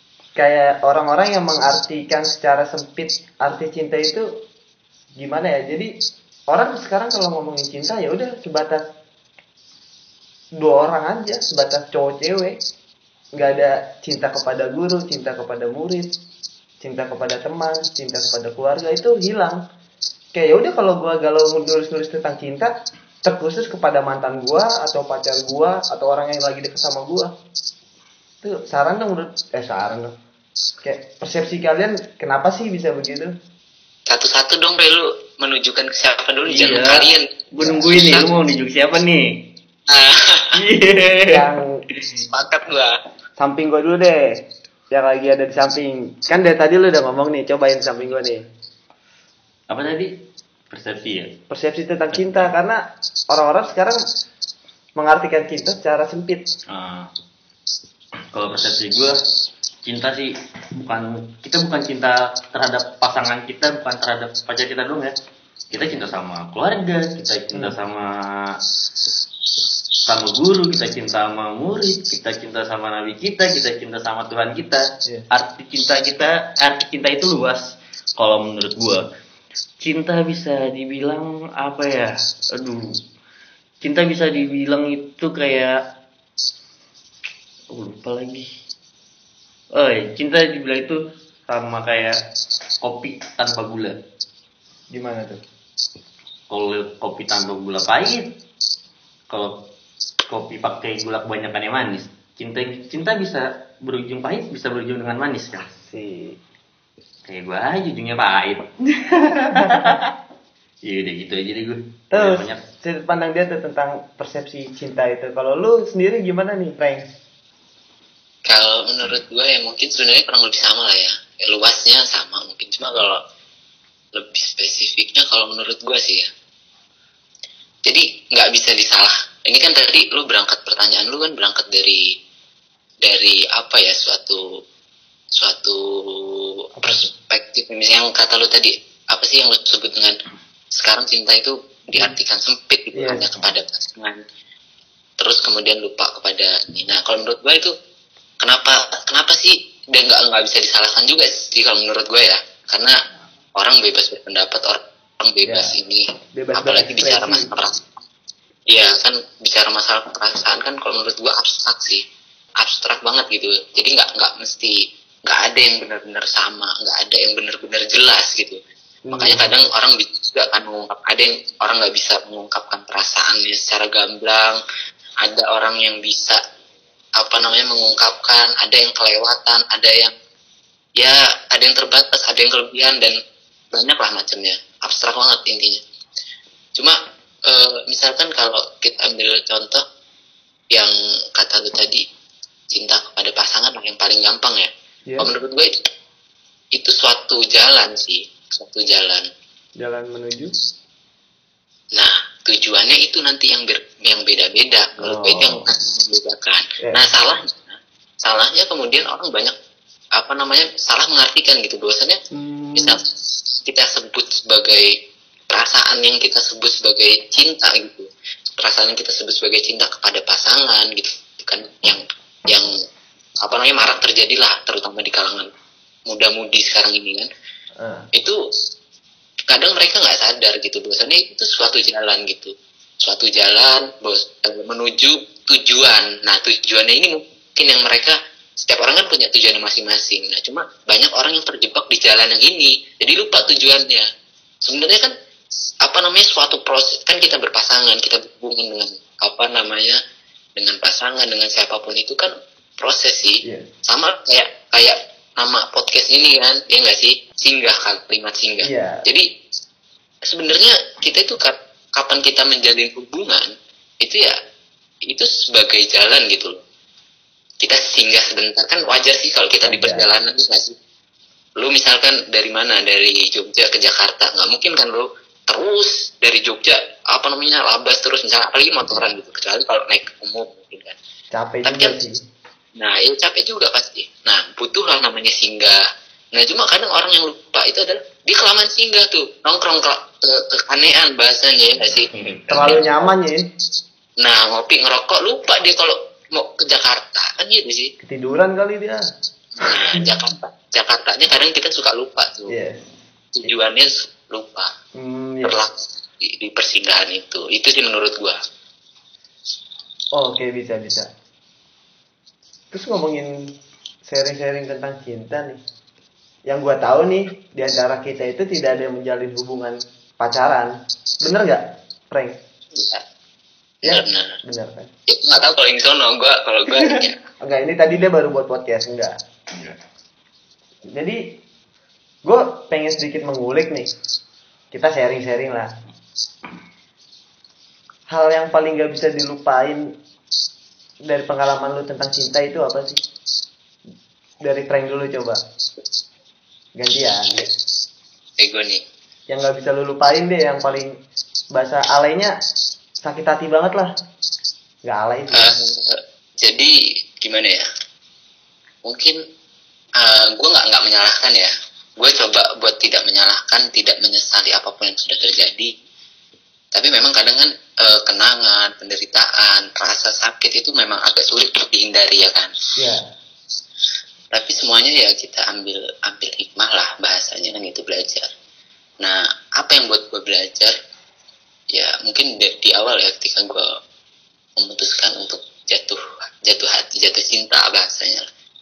Kayak orang-orang yang mengartikan secara sempit arti cinta itu gimana ya? Jadi orang sekarang kalau ngomongin cinta ya udah sebatas dua orang aja, sebatas cowok cewek. Nggak ada cinta kepada guru, cinta kepada murid, cinta kepada teman, cinta kepada keluarga itu hilang kayak ya udah kalau gua galau nulis-nulis tentang cinta terkhusus kepada mantan gua atau pacar gua atau orang yang lagi deket sama gua. Itu saran dong menurut eh saran dong. Kayak persepsi kalian kenapa sih bisa begitu? Satu-satu dong lu menunjukkan ke siapa dulu Iya. jangan kalian. Gue nungguin nih lu mau nunjuk siapa nih? Ah. Iya. Yang sepakat gua. samping gua dulu deh yang lagi ada di samping. Kan dari tadi lu udah ngomong nih cobain samping gua nih. Apa tadi persepsi ya. Persepsi tentang cinta karena orang-orang sekarang mengartikan cinta secara sempit. Ah, kalau persepsi gue cinta sih bukan kita bukan cinta terhadap pasangan kita bukan terhadap pacar kita dong ya. Kita cinta sama keluarga kita cinta sama sama guru kita cinta sama murid kita cinta sama nabi kita kita cinta sama Tuhan kita. Iya. arti cinta kita arti cinta itu luas kalau menurut gue cinta bisa dibilang apa ya? Aduh. Cinta bisa dibilang itu kayak oh, lupa lagi. Oh iya, cinta dibilang itu sama kayak kopi tanpa gula. Gimana tuh? Kalau kopi tanpa gula pahit. Kalau kopi pakai gula kebanyakan yang manis. Cinta cinta bisa berujung pahit bisa berujung dengan manis kan si kayak gue aja ujungnya pahit iya udah gitu aja deh gue Terus banyak sudut pandang dia tuh tentang persepsi cinta itu. Kalau lu sendiri gimana nih, Frank? Kalau menurut gue ya mungkin sebenarnya kurang lebih sama lah ya. Ya, Luasnya sama mungkin cuma kalau lebih spesifiknya kalau menurut gue sih ya. Jadi nggak bisa disalah. Ini kan tadi lu berangkat pertanyaan lu kan berangkat dari dari apa ya suatu suatu? Perspektif misalnya yang kata lu tadi apa sih yang lu sebut dengan sekarang cinta itu diartikan sempit gitu Iya. hanya kepada pasangan. Terus kemudian lupa kepada. Nah kalau menurut gue itu kenapa kenapa sih dan nggak nggak bisa disalahkan juga sih kalau menurut gue ya? Karena orang bebas berpendapat orang bebas Ya. ini. Bebas apalagi bicara masalah perasaan. Iya kan bicara masalah perasaan kan kalau menurut gue abstrak sih. Abstrak banget gitu. Jadi nggak nggak mesti nggak ada yang benar-benar sama nggak ada yang benar-benar jelas gitu. Hmm. makanya kadang orang juga kan mengungkap ada yang orang nggak bisa mengungkapkan perasaannya secara gamblang ada orang yang bisa apa namanya mengungkapkan ada yang kelewatan ada yang ya ada yang terbatas ada yang kelebihan dan banyak lah macamnya. Abstrak banget intinya. Cuma eh, misalkan kalau kita ambil contoh yang kata lu tadi cinta kepada pasangan yang paling gampang ya Ya, kalau menurut gue itu, itu suatu jalan sih suatu jalan jalan menuju. Nah, tujuannya itu nanti yang ber- yang beda-beda. Menurut gue itu yang Oh. akan membedakan. Ya. Nah, salahnya, salahnya kemudian orang banyak apa namanya salah mengartikan gitu. Bahwasannya Hmm, misal kita sebut sebagai perasaan yang kita sebut sebagai cinta gitu, perasaan yang kita sebut sebagai cinta kepada pasangan gitu, kan yang yang apa namanya marak terjadilah terutama di kalangan muda-mudi sekarang ini kan. Ah, itu kadang mereka nggak sadar gitu bahwasannya itu suatu jalan gitu. Suatu jalan bos eh, menuju tujuan. Nah tujuannya ini mungkin yang mereka setiap orang kan punya tujuan masing-masing. Nah cuma banyak orang yang terjebak di jalan yang ini jadi lupa tujuannya. Sebenarnya kan apa namanya suatu proses kan kita berpasangan kita berhubungan dengan apa namanya dengan pasangan dengan siapa pun itu kan proses sih. Iya. sama kayak kayak nama podcast ini kan ya nggak sih? Singgah kalimat singgah. Iya. jadi sebenarnya kita itu kap- kapan kita menjalin hubungan itu ya itu sebagai jalan gitu. Loh kita singgah sebentar kan wajar sih kalau kita di perjalanan itu nggak sih? Lu misalkan dari mana? Dari Jogja ke Jakarta. Nggak mungkin kan lu terus dari Jogja apa namanya labas terus misalnya apalagi motoran gitu. Kecuali kalau naik umum mungkin kan. Capek Tapi juga kan- sih. Nah, itu capek juga pasti. Nah, butuhlah namanya singgah. Nah, cuma kadang orang yang lupa itu adalah dia kelamaan singgah tuh, nongkrong ke, ke, kekanean bahasanya ya nggak sih. Terlalu nyaman ya. Nah, ngopi ngerokok lupa dia kalau mau ke Jakarta kan gitu sih. Ketiduran kali dia. Nah, Jakarta, Jakartanya kadang kita suka lupa tuh. Yes. Tujuannya lupa Hmm, yes. terlalu di, di persinggahan itu. Itu sih menurut gua. Oh, Oke, bisa bisa. Terus ngomongin sharing-sharing tentang cinta nih. Yang gua tahu nih, di antara kita itu tidak ada yang menjalin hubungan pacaran. Bener nggak, Frank? Benar. Ya, Benar. bener kan? Ya, nggak tahu kalau yang sono gua kalau gua ya, Enggak, ini tadi dia baru buat podcast, enggak. Jadi, gue pengen sedikit mengulik nih. Kita sharing-sharing lah. Hal yang paling gak bisa dilupain dari pengalaman lu tentang cinta itu apa sih? Dari Frank dulu coba. Gantian. kayak gua nih. Yang gak bisa lu lupain deh, yang paling bahasa alainya sakit hati banget lah. Gak alay sih. Eh, jadi gimana ya? Mungkin eh gue nggak nggak menyalahkan ya. Gue coba buat tidak menyalahkan, tidak menyesali apa pun yang sudah terjadi. Tapi memang kadang kan eh, kenangan, penderitaan, rasa sakit itu memang agak sulit untuk dihindari ya kan. Ya. Tapi semuanya ya kita ambil ambil hikmah lah bahasanya kan itu belajar. Nah apa yang buat gue belajar? Ya mungkin di, di awal ya ketika gue memutuskan untuk jatuh jatuh hati jatuh cinta bahasanya